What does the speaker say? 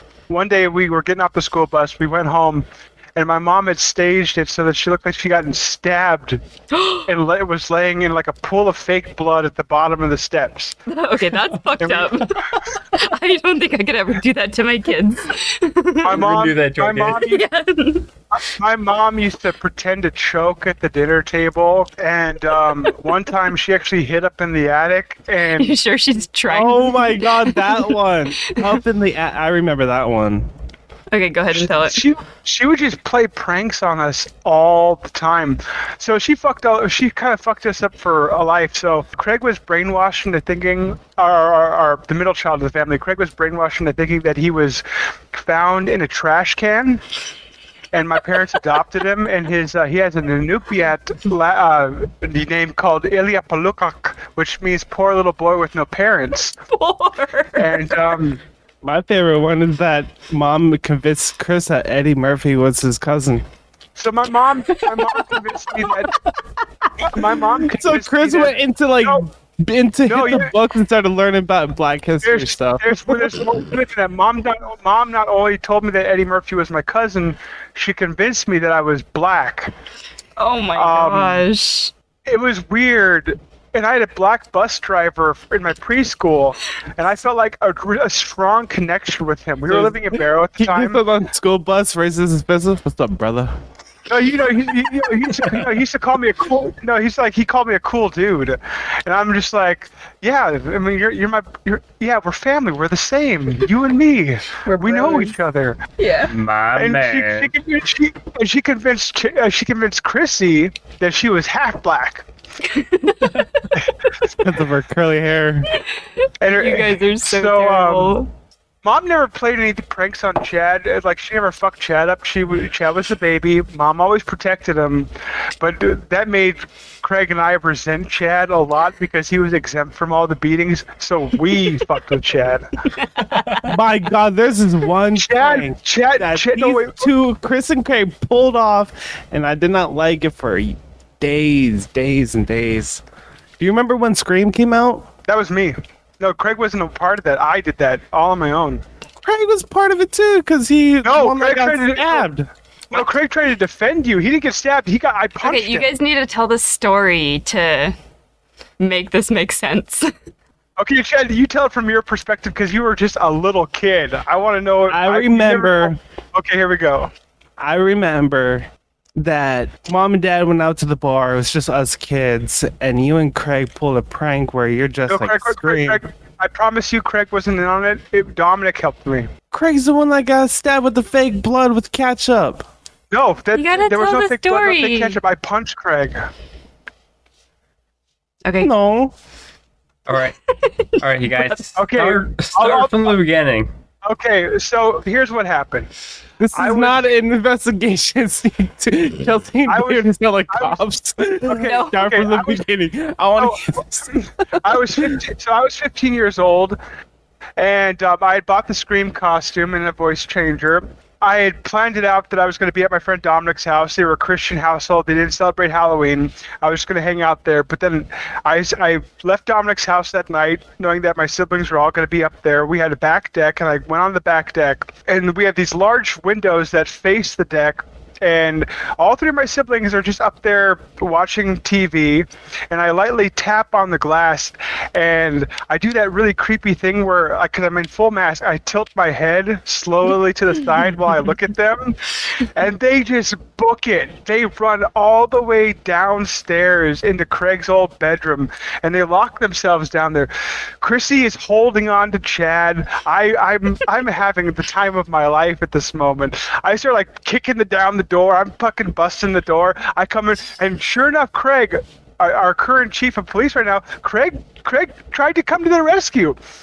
one day we were getting off the school bus, we went home, and my mom had staged it so that she looked like she gotten stabbed and la- was laying in like a pool of fake blood at the bottom of the steps. okay, that's fucked up. I don't think I could ever do that to my kids. My mom, do that to my our mom, kids. used- my mom used to pretend to choke at the dinner table, and um, one time she actually hid up in the attic, you and sure she's trying? Oh my god, that one up in the. a- I remember that one. Okay, go ahead and tell it. she she would just play pranks on us all the time. So she fucked all, she kind of fucked us up for a life. So Craig was brainwashed into thinking, or, or, or the middle child of the family, Craig was brainwashed into thinking that he was found in a trash can. and my parents adopted him. And his uh, he has an Inupiat la- uh, the name called Ilya Palukak, which means poor little boy with no parents. Poor. And um, My favorite one is that mom convinced Chris that Eddie Murphy was his cousin. So my mom, my mom convinced me that my mom. So convinced Chris me that- went into like No. into No, hit the you're- books and started learning about Black history there's, stuff. There's, well, there's more to it than that. Mom not, mom not only told me that Eddie Murphy was my cousin, she convinced me that I was black. Oh my Um, gosh. It was weird. And I had a black bus driver in my preschool, and I felt like a, gr- a strong connection with him. We were There's- living in Barrow at the He gets time. up on school bus, raises his fist. What's up, brother? No, you know, he, he, you know, he, used to, you know, he used to call me a cool. No, he's like he called me a cool dude, and I'm just like, yeah. I mean, you're you're my, you're, yeah. We're family. We're the same. You and me. We're we know brothers. each other. Yeah. My and man. she, she, convinced, she, and she convinced Ch- uh, she convinced Chrissy that she was half black. Because of her curly hair. And her, You guys are so, So, um, terrible. mom never played any pranks on Chad. uh, Like she never fucked Chad up. She wa- Chad was the baby. Mom always protected him, but uh, that made Craig and I resent Chad a lot because he was exempt from all the beatings. So we fucked with Chad. My God, there's this one thing Chad, Chad, that Chad. No, these wait, two, Chris and Craig, pulled off, and I did not like it for days, days, and days. Do you remember when Scream came out? that was me. No, Craig wasn't a part of that. I did that all on my own. Craig was part of it too, because he No, the one that Craig tried got to- stabbed. No, Craig tried to defend you. He didn't get stabbed. He got. I punched Okay, you him. guys need to tell the story to make this make sense. Okay, Chad, you tell it from your perspective because you were just a little kid. I want to know. I you never- remember. okay, here we go. I remember that mom and dad went out to the bar. It was just us kids, and you and Craig pulled a prank where you're just No, like Craig, Craig, Scream. Craig, Craig, I promise you, Craig wasn't in on it. it. Dominic helped me. Craig's the one that got stabbed with the fake blood with ketchup. No, that, You gotta there was tell no the thick blood, no thick story. ketchup. I punched Craig. Okay. No, All right. All right, you guys. Okay, Start, start I'll- from the beginning. Okay, so here's what happened. this is I was- not an investigation. scene to- Chelsea and I was- Beard is not like I was- cops. No. Start okay, from the I was- beginning. I Oh, want to. I was 15, so I was 15 years old, and um, I had bought the Scream costume and a voice changer. I had planned it out that I was going to be at my friend Dominic's house. They were a Christian household. They didn't celebrate Halloween. I was just going to hang out there. But then I, s- I left Dominic's house that night, knowing that my siblings were all going to be up there. We had a back deck, and I went on the back deck, and we had these large windows that face the deck and all three of my siblings are just up there watching TV, and I lightly tap on the glass, and I do that really creepy thing where, because I'm in full mask, I tilt my head slowly to the side while I look at them, and they just book it. They run all the way downstairs into Craig's old bedroom, and they lock themselves down there. Chrissy is holding on to Chad. I, I'm I'm having the time of my life at this moment. I start like kicking the down the door. I'm fucking busting the door. I come in, and sure enough, Craig, our, our current chief of police right now, Craig. Craig tried to come to their rescue.